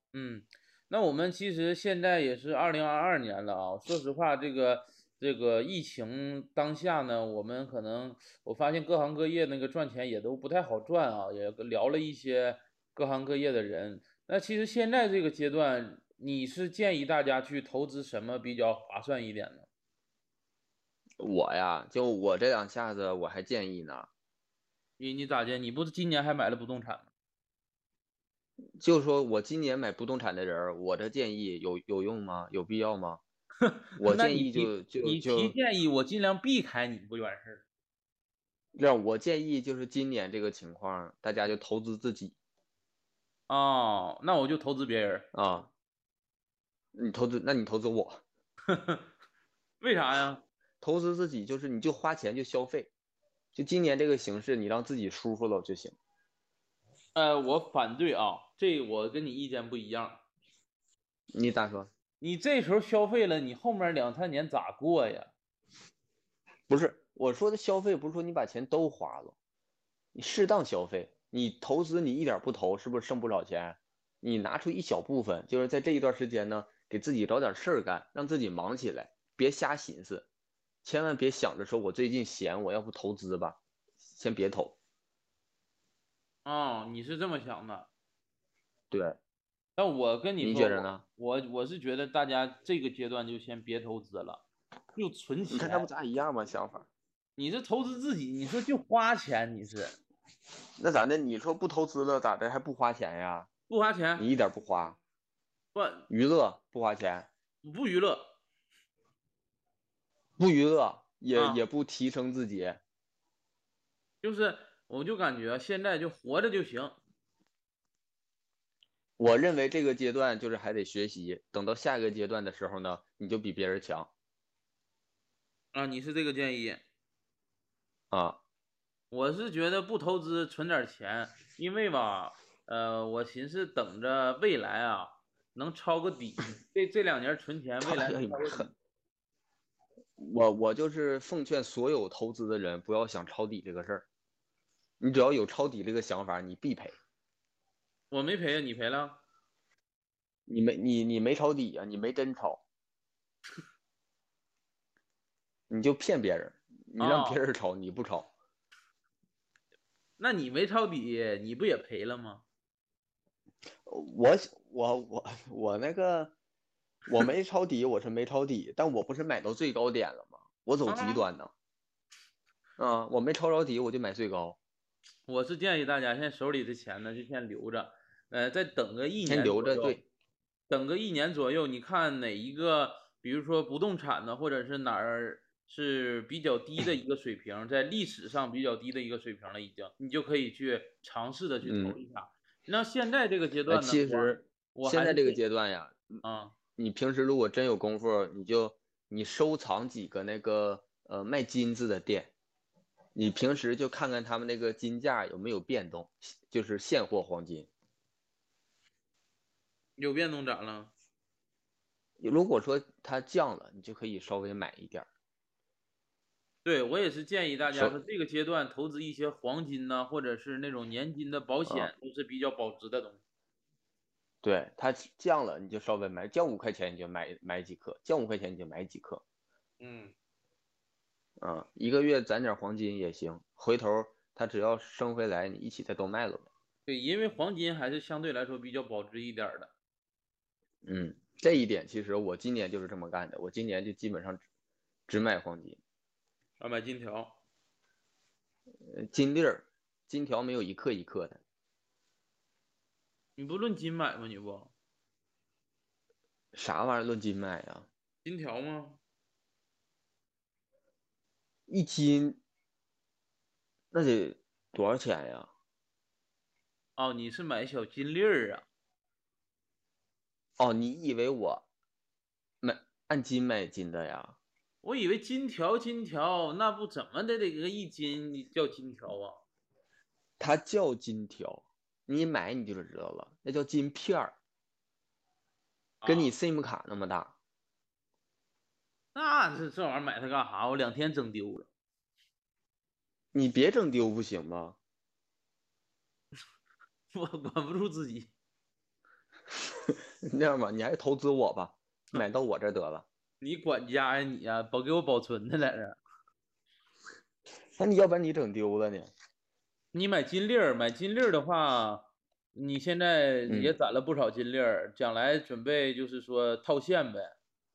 嗯，那我们其实现在也是二零二二年了啊。说实话，这个这个疫情当下呢，我们可能我发现各行各业那个赚钱也都不太好赚啊，也聊了一些各行各业的人。那其实现在这个阶段，你是建议大家去投资什么比较划算一点呢？我呀，就我这两下子，我还建议呢，你你咋的？你不是今年还买了不动产吗？就说我今年买不动产的人儿，我的建议有有用吗？有必要 吗？我那建你议提就就你就提建议，我尽量避开你，不就完事儿了？让我建议就是今年这个情况，大家就投资自己哦，那我就投资别人儿，啊。你投资，那你投资我，为啥呀？投资自己就是你就花钱就消费，就今年这个形势，你让自己舒服了就行。呃，我反对啊，这我跟你意见不一样。你咋说？你这时候消费了，你后面两三年咋过呀？不是我说的消费，不是说你把钱都花了，你适当消费，你投资你一点儿不投，是不是剩不少钱？你拿出一小部分，就是在这一段时间呢，给自己找点事儿干，让自己忙起来，别瞎寻思，千万别想着说我最近闲，我要不投资吧，先别投。啊、你是这么想的？对，但我跟你你说，觉着呢？我我是觉得大家这个阶段就先别投资了，就存你钱看。咱不咱俩一样吗？想法？你是投资自己，你说就花钱，你是那咋的？你说不投资了咋的？还不花钱呀？不花钱你一点儿不花，不娱乐不花钱，不娱乐，不娱乐也啊也不提升自己。就是我就感觉现在就活着就行。我认为这个阶段就是还得学习，等到下一个阶段的时候呢，你就比别人强啊，你是这个建议，啊。我是觉得不投资存点钱，因为吧，呃，我寻思等着未来啊能抄个底，这这两年存钱， 未来哎能抄个底。我我就是奉劝所有投资的人，不要想抄底这个事儿。你只要有抄底这个想法，你必赔。我没赔啊，你赔了？你没你你没抄底啊，你没真 抄，你就骗别人，你让啊别人抄，你不抄。那你没抄底，你不也赔了吗？我我我我那个我没抄底，我是没抄底，但我不是买到最高点了吗？我走极端呢。啊，我没抄着底，我就买最高。我是建议大家现在手里的钱呢，就先留着，呃，再等个一年，先留着，对，等个一年左右，你看哪一个，比如说不动产呢，或者是哪儿是比较低的一个水平，在历史上比较低的一个水平了，已经，你就可以去尝试的去投一下。那现在这个阶段嗯呃呢，哎其实我现在这个阶段呀，啊，你平时如果真有功夫，你就你收藏几个那个呃卖金子的店。你平时就看看他们那个金价有没有变动，就是现货黄金有变动咋了？如果说它降了，你就可以稍微买一点儿。对我也是建议大家说，这个阶段投资一些黄金呐、啊，或者是那种年金的啊保险，都是比较保值的东西。对它降了，你就稍微买，降五块钱你就买买几克，降五块钱你就买几克。嗯。啊，一个月攒点黄金也行，回头它只要升回来，你一起再都卖了呗。对，因为黄金还是相对来说比较保值一点的。嗯，这一点其实我今年就是这么干的，我今年就基本上只买黄金，啊，买金条，呃，金粒儿，金条没有一克一克的。你不论斤买吗？你不？啥玩意儿论斤买啊？金条吗？一斤，那得多少钱呀？哦，你是买小金粒儿啊？哦，你以为我买按斤买金的呀？我以为金条金条，那不怎么的得个一斤叫金条啊？它叫金条，你买你就知道了，那叫金片儿，跟你 SIM 卡那么大。啊那这这玩意儿买它干啥？我两天整丢了。 你别整丢不行吗？ 我管不住自己。那样吧，你还是投资我吧，买到我这得了。你管家呀、啊、你呀、啊，保给我保存的在这。那你要不然你整丢了呢？你买金粒儿，买金粒儿的话，你现在也攒了不少金粒儿，嗯、将来准备就是说套现呗。